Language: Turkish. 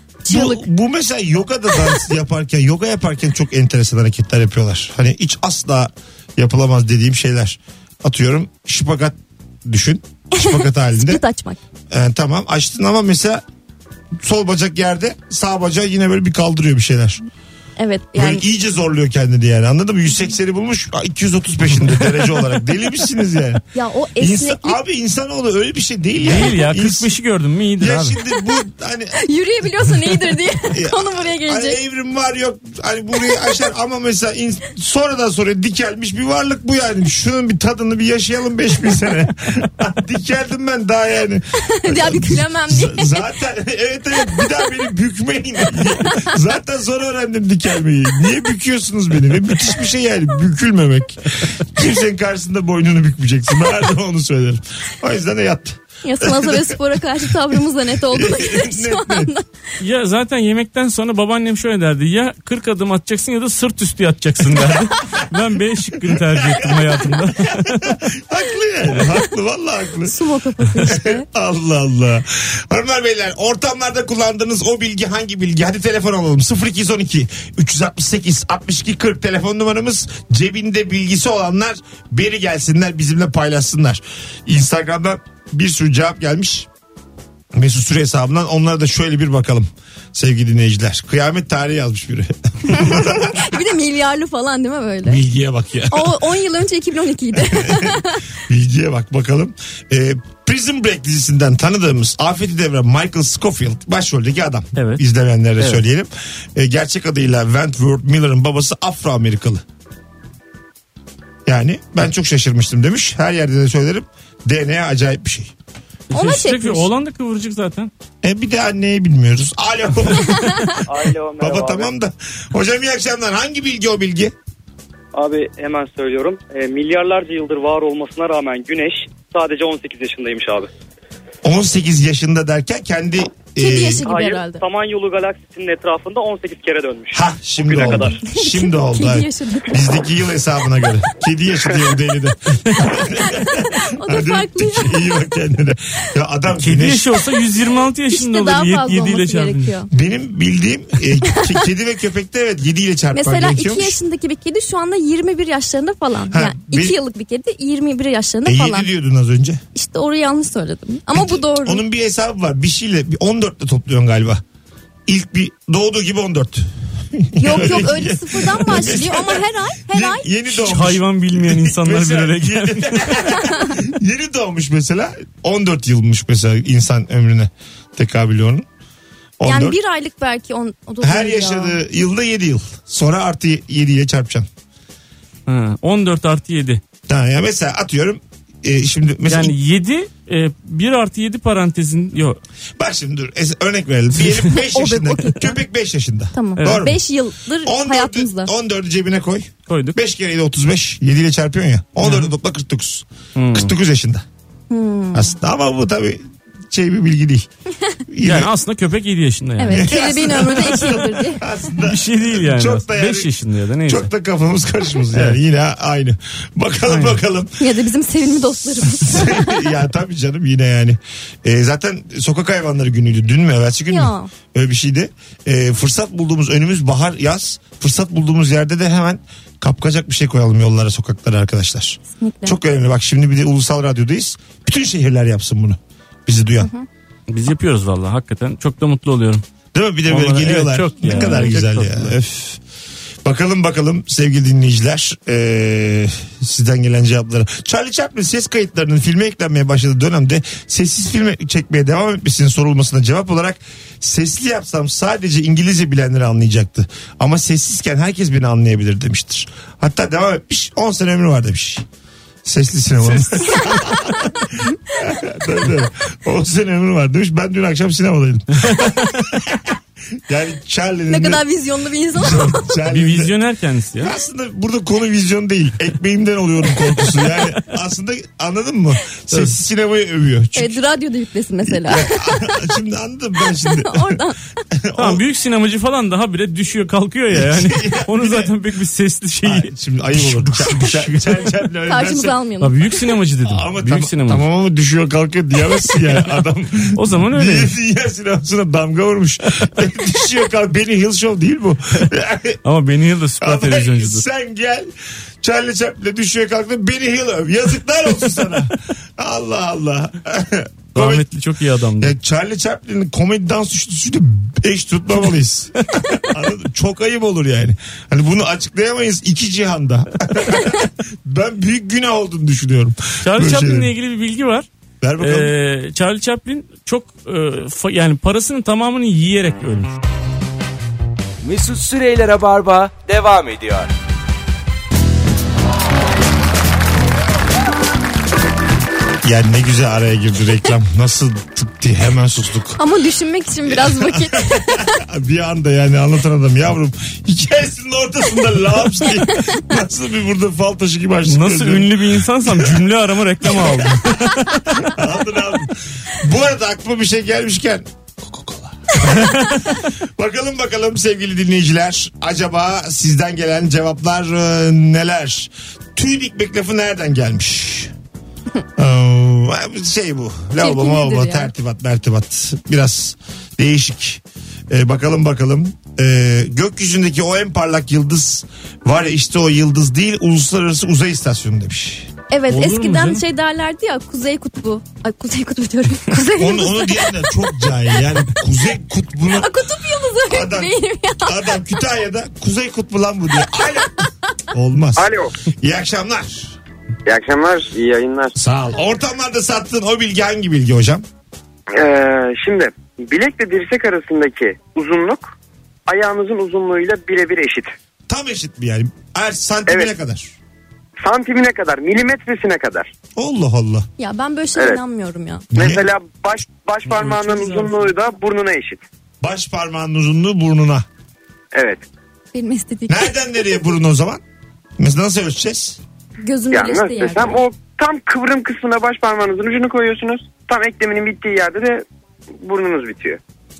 Bu, çığlık. bu mesela yoga da dans yaparken yoga yaparken çok enteresan hareketler yapıyorlar. Hani hiç asla yapılamaz dediğim şeyler. Atıyorum şıpakat düşün. Şıpakat halinde. Split açmak. Ee, tamam açtın ama mesela sol bacak yerde sağ bacağı yine böyle bir kaldırıyor bir şeyler. Evet Böyle yani iyice zorluyor kendini yani anladın mı? 180'i bulmuş 230 peşinde derece olarak. Deli misiniz yani? ya o İnsan, esneklik abi insanoğlu öyle bir şey değil ya. Değil ya İns- 45'i gördüm mü iyidir Ya abi. şimdi bu hani yürüyebiliyorsan iyidir diye Ya, konu buraya Hani gelecek. evrim var yok hani burayı aşar ama mesela in, sonradan sonra dikelmiş bir varlık bu yani. Şunun bir tadını bir yaşayalım 5000 sene. Dikeldim ben daha yani. ya bir gülemem diye. Z- zaten evet evet bir daha beni bükmeyin. zaten zor öğrendim dikelmeyi. Niye büküyorsunuz beni? Ve müthiş bir şey yani bükülmemek. Kimsenin karşısında boynunu bükmeyeceksin. Ben her zaman onu söylerim. O yüzden de yat. Ya sanata ve spora karşı tavrımız da net olduğuna göre Net, şu anda. Ya zaten yemekten sonra babaannem şöyle derdi. Ya 40 adım atacaksın ya da sırt üstü yatacaksın derdi. ben B şıkkını tercih ettim hayatımda. Haklı yani. Haklı vallahi haklı. Sumo kafası işte. Allah Allah. Hanımlar beyler ortamlarda kullandığınız o bilgi hangi bilgi? Hadi telefon alalım. 0212 368 62 40 telefon numaramız. Cebinde bilgisi olanlar beri gelsinler bizimle paylaşsınlar. Instagram'dan bir sürü cevap gelmiş. Mesut Süre hesabından onlara da şöyle bir bakalım sevgili dinleyiciler. Kıyamet tarihi yazmış biri. Bir de milyarlı falan değil mi böyle? Bilgiye bak ya. O 10 yıl önce 2012 idi. Bilgiye bak bakalım. Ee, Prison Break dizisinden tanıdığımız Afet Devran Michael Scofield başroldeki adam. Evet. İzlemeyenlere de söyleyelim. Ee, gerçek adıyla Wentworth Miller'ın babası Afro-Amerikalı. Yani ben çok şaşırmıştım demiş. Her yerde de söylerim. DNA acayip bir şey. Ona Üstelik çekmiş. Oğlan da kıvırcık zaten. E bir de anneyi bilmiyoruz. Alo. Alo merhaba Baba abi. tamam da. Hocam iyi akşamlar. Hangi bilgi o bilgi? Abi hemen söylüyorum. E, milyarlarca yıldır var olmasına rağmen güneş sadece 18 yaşındaymış abi. 18 yaşında derken kendi... Kedi e, yaşı gibi Hayır herhalde. Samanyolu galaksisinin etrafında 18 kere dönmüş. Ha şimdi Bugüne oldu. kadar. Şimdi oldu. Kedi evet. yaşı dedi. Bizdeki yıl hesabına göre. Kedi yaşı diyor bu deli de. O da Hadi farklı ya. öptük. İyi bak kendine. Ya adam Kedi güneş- yaşı olsa 126 yaşında İşte daha olur. fazla 7 ile olması çarpınca. gerekiyor. Benim bildiğim e, ke- kedi ve köpekte evet 7 ile çarpman Mesela 2 gerekiyormuş. yaşındaki bir kedi şu anda 21 yaşlarında falan. Ha, yani bir- 2 yıllık bir kedi 21 yaşlarında E, falan. yedi diyordun az önce. İşte orayı yanlış söyledim. Ama bu doğru. Onun bir hesabı var. Bir şeyle bir 14 ile topluyorsun galiba. İlk bir doğduğu gibi 14. Yok yok öyle sıfırdan başlıyor ama her ay her ay Ye- yeni Hiç doğmuş. hayvan bilmeyen insanlar bir Mesela araya gelmiş. yeni- yeni doğmuş mesela 14 yılmış mesela insan ömrüne tekabül ediyor onun. 14. yani bir aylık belki on, o da Her doğru ya. yaşadığı yılda 7 yıl. Sonra artı 7 ile çarpacaksın. Ha, 14 artı 7. Ha, ya mesela atıyorum e, şimdi mesela Yani 7 e, 1 artı 7 parantezin yok. bak şimdi dur es- örnek verelim. Diyelim 5 O be- yaşında. okey. Köpek 5 yaşında. Tamam. Evet. Doğru mu? 5 yıldır 14'ü hayatımızda. 14'ü cebine koy. Koyduk. 5 kere 7 35. 7 ile çarpıyorsun ya. 14'ü topla Hmm. Hmm. 49. 49 yaşında. Aslında ama bu tabii şey bir bilgi değil. Yine- Yani aslında köpek 7 yaşında yani. Evet kelebeğin ömrü de 2 yıldır diye. aslında Bir şey değil yani. Çok Çok da yani- 5 yaşında ya da neyse. çok da kafamız karışmış yani yine aynı. Bakalım Aynen. bakalım. Ya da bizim sevimli dostlarımız. ya tabii canım yine yani. Ee, zaten sokak hayvanları günüydü. Dün mü evvelsi gün mü? Ya. Öyle bir şeydi. Ee, fırsat bulduğumuz önümüz bahar yaz. Fırsat bulduğumuz yerde de hemen kapkacak bir şey koyalım yollara sokaklara arkadaşlar. Kesinlikle. Çok önemli bak şimdi bir de ulusal radyodayız. Bütün şehirler yapsın bunu. Bizi duyan. Biz yapıyoruz valla hakikaten. Çok da mutlu oluyorum. Değil mi? Bir de böyle Vallahi geliyorlar. evet, çok ne ya. kadar Çok güzel ya. tatlı. Öf. Bakalım bakalım sevgili dinleyiciler ee, sizden gelen cevapları. Charlie Chaplin ses kayıtlarının filme eklenmeye başladığı dönemde sessiz filme çekmeye devam etmesinin sorulmasına cevap olarak sesli yapsam sadece İngilizce bilenleri anlayacaktı. Ama sessizken herkes beni anlayabilir demiştir. Hatta devam etmiş 10 sene ömrü var demiş. Sesli sinema. Tabii, tabii. 10 sene ömrü var demiş. Ben dün akşam sinemadaydım. yani Charlie'nin ne de- kadar vizyonlu bir insan. Charlie'nin Bir de- vizyoner kendisi ya. Aslında burada konu vizyon değil. Ekmeğimden oluyorum korkusu. Yani aslında anladın mı? Sessiz sinemayı övüyor. Çünkü- evet radyoda yüklesin mesela. şimdi anladım ben şimdi. Oradan. Tamam büyük sinemacı falan daha bile düşüyor kalkıyor ya yani. Onun zaten pek bir sesli Ha, şeyi. Şimdi ayıp olur. Çel- çel- çel- çel- öyle derse- Karşımıza Ya almayalım. büyük sinemacı dedim. Ama büyük tam- sinemacı. tamam ama düşüyor kalkıyor diyemezsin yani adam. O zaman öyle. Niye dünya sinemasına damga vurmuş? düşüyor kalk. Benny Hill Show değil bu. Ama Benny Hill de süper Ama televizyoncudur. sen gel Charlie Chaplin'e düşüyor kalktı beni Hill öv. Yazıklar olsun sana. Allah Allah. Komedi- Rahmetli çok iyi adamdı. Ya Charlie Chaplin'in komedi dans üçlüsüyle eş tutmamalıyız. Anladın mı? Çok ayıp olur yani. Hani bunu açıklayamayız iki cihanda. ben büyük günah olduğunu düşünüyorum. Charlie Böyle Chaplin'le şeylerin. ilgili bir bilgi var. Ver bakalım. Ee, Charlie Chaplin çok e, fa- yani parasının tamamını yiyerek ölmüş. Mesut Süreyler'e barba devam ediyor. Yani ne güzel araya girdi reklam. Nasıl tık diye hemen sustuk. Ama düşünmek için biraz vakit. bir anda yani anlatan adam yavrum hikayesinin ortasında laps diye nasıl bir burada fal taşı gibi açtık. Nasıl gözlerini. ünlü bir insansam cümle arama reklam aldım. Aldın aldın. Bu arada aklıma bir şey gelmişken Coca-Cola. bakalım bakalım sevgili dinleyiciler. Acaba sizden gelen cevaplar e, neler? Tüy dikmek lafı nereden gelmiş? Ee, şey bu. Lavabo, Çirkin nedir mavabo, ya? tertibat, mertibat. Biraz değişik. Ee, bakalım bakalım. Ee, gökyüzündeki o en parlak yıldız var ya işte o yıldız değil uluslararası uzay istasyonu demiş. Evet Olur mu eskiden canım? şey derlerdi ya Kuzey Kutbu. Ay Kuzey Kutbu diyorum. Kuzey Onu, Yıldızı. onu diyenler çok cahil yani kuzey kutbuna Aa, Kutup Yıldızı. Adam- Beynim ya. adam Kütahya'da kuzey kutbu lan bu diyor. Alo. Olmaz. Alo. İyi akşamlar. İyi akşamlar, iyi yayınlar. Sağ ol. Ortamlarda sattığın o bilgi hangi bilgi hocam? Ee, şimdi bilekle dirsek arasındaki uzunluk ayağınızın uzunluğuyla birebir eşit. Tam eşit mi yani? Her santimine Evet. kadar. Santimine kadar, milimetresine kadar. Allah Allah. Ya ben böyle şeye Evet. inanmıyorum ya. Niye? Mesela baş baş parmağının uzunluğu da burnuna eşit. Baş parmağının uzunluğu burnuna. Evet. Benim estetik Nereden nereye burun o zaman? Mesela nasıl ölçeceğiz? gözümün Yani birleştiği nasıl yer. desem o tam kıvrım kısmına baş parmağınızın ucunu koyuyorsunuz. Tam ekleminin bittiği yerde de burnunuz bitiyor.